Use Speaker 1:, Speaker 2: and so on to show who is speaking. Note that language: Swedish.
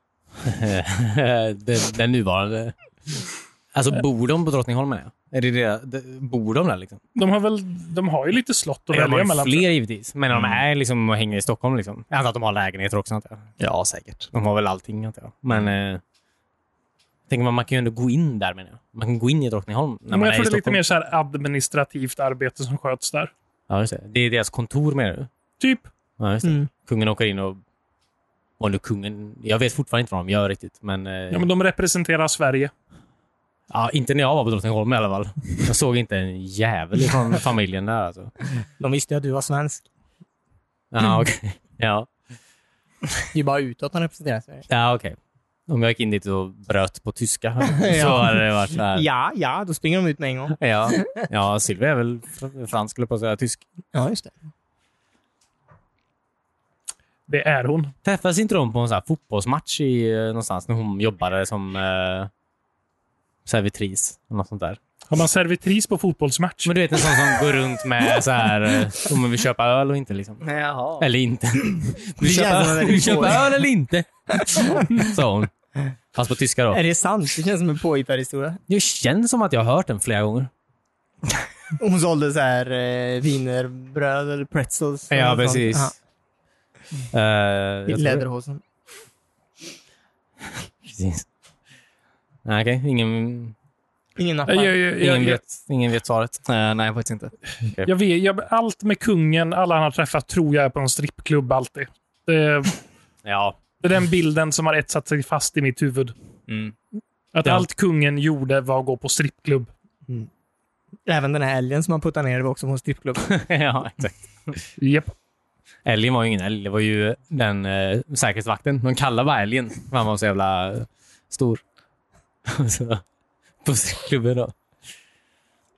Speaker 1: den, den nuvarande.
Speaker 2: Eh.
Speaker 1: Alltså, bor de på Drottningholmen? Ja? Är det det, det, bor de där? Liksom?
Speaker 2: De har, väl, de har ju lite slott att
Speaker 1: De har
Speaker 2: välja
Speaker 1: ju
Speaker 2: mellan. Mm.
Speaker 1: fler givetvis, men de är liksom och hänger i Stockholm. Liksom. Jag antar att de har lägenheter också. Antar jag.
Speaker 3: ja, säkert.
Speaker 1: De har väl allting, antar jag. Men
Speaker 2: Mm.
Speaker 1: eh, tänker man, man kan ju ändå gå in där, menar jag. Man kan gå in i Drottningholm när
Speaker 2: Men
Speaker 1: man
Speaker 2: jag
Speaker 1: är
Speaker 2: tror
Speaker 1: i
Speaker 2: det är lite
Speaker 1: Stockholm.
Speaker 2: mer så här administrativt arbete som sköts där.
Speaker 1: Ja, just det. det är deras kontor, menar du?
Speaker 2: Typ.
Speaker 1: Ja, just det.
Speaker 4: Mm.
Speaker 1: Kungen åker in och... Och nu kungen... Jag vet fortfarande inte vad de gör riktigt, men... eh,
Speaker 2: Ja, men de representerar Sverige.
Speaker 1: ja, inte när jag var på Drottningholm i alla fall. Jag såg inte en jävel från familjen där. Alltså.
Speaker 4: De visste ju att du var svensk.
Speaker 1: Ja, okej. Ja,
Speaker 4: Det är bara utåt han representerar Sverige.
Speaker 1: ja, okej. Om jag gick in dit och bröt på tyska så
Speaker 4: Ja.
Speaker 1: hade det varit så här.
Speaker 4: Ja, ja, då springer de ut med en gång.
Speaker 1: Ja, ja Silvia är väl fr- fransk, eller på att säga tysk.
Speaker 4: Ja, just det.
Speaker 2: Det är hon.
Speaker 1: Träffades inte de på en sån här fotbollsmatch i, eh, någonstans när hon jobbade som eh, servitris? eller Något sånt där.
Speaker 2: Har man servitris på fotbollsmatch?
Speaker 1: Men du vet en sån som går runt med så här, eh, om man vill köpa öl och inte liksom.
Speaker 4: Jaha.
Speaker 1: Eller inte. Vill du köpa,
Speaker 4: jävlar, det är
Speaker 1: vill du köpa
Speaker 4: på.
Speaker 1: öl eller inte? Sa hon. Fast på tyska då.
Speaker 4: Är det sant? Det känns som en påhittad historia.
Speaker 1: Eh, Det känns som att jag har hört den flera gånger.
Speaker 4: Hon sålde så här eh, wienerbröd eller pretzels. eller något
Speaker 1: Eh,
Speaker 4: sånt. Ja,
Speaker 1: jag
Speaker 4: I
Speaker 1: tror det.
Speaker 4: läderhosen.
Speaker 1: Precis. Nej, Okej, ingen,
Speaker 4: Ingen nappar.
Speaker 2: Jag, jag, jag, jag,
Speaker 1: ingen,
Speaker 2: jag,
Speaker 1: vet, ingen vet svaret.
Speaker 3: Eh, nej, faktiskt inte.
Speaker 2: jag vet, jag, allt med kungen, alla han har träffat, tror jag är på en strippklubb alltid. Det,
Speaker 1: Ja.
Speaker 2: det är den bilden som har etsat sig fast i mitt huvud.
Speaker 3: Mm.
Speaker 2: Att
Speaker 1: Ja.
Speaker 2: allt kungen gjorde var att gå på strippklubb.
Speaker 4: Även den här älgen som man puttade ner var också på en strippklubb.
Speaker 1: ja, exakt.
Speaker 2: Japp.
Speaker 1: Älgen var ju ingen älg. Det var ju den eh, säkerhetsvakten. De kallar bara älgen. för Han var så jävla eh, stor. så, på klubben då.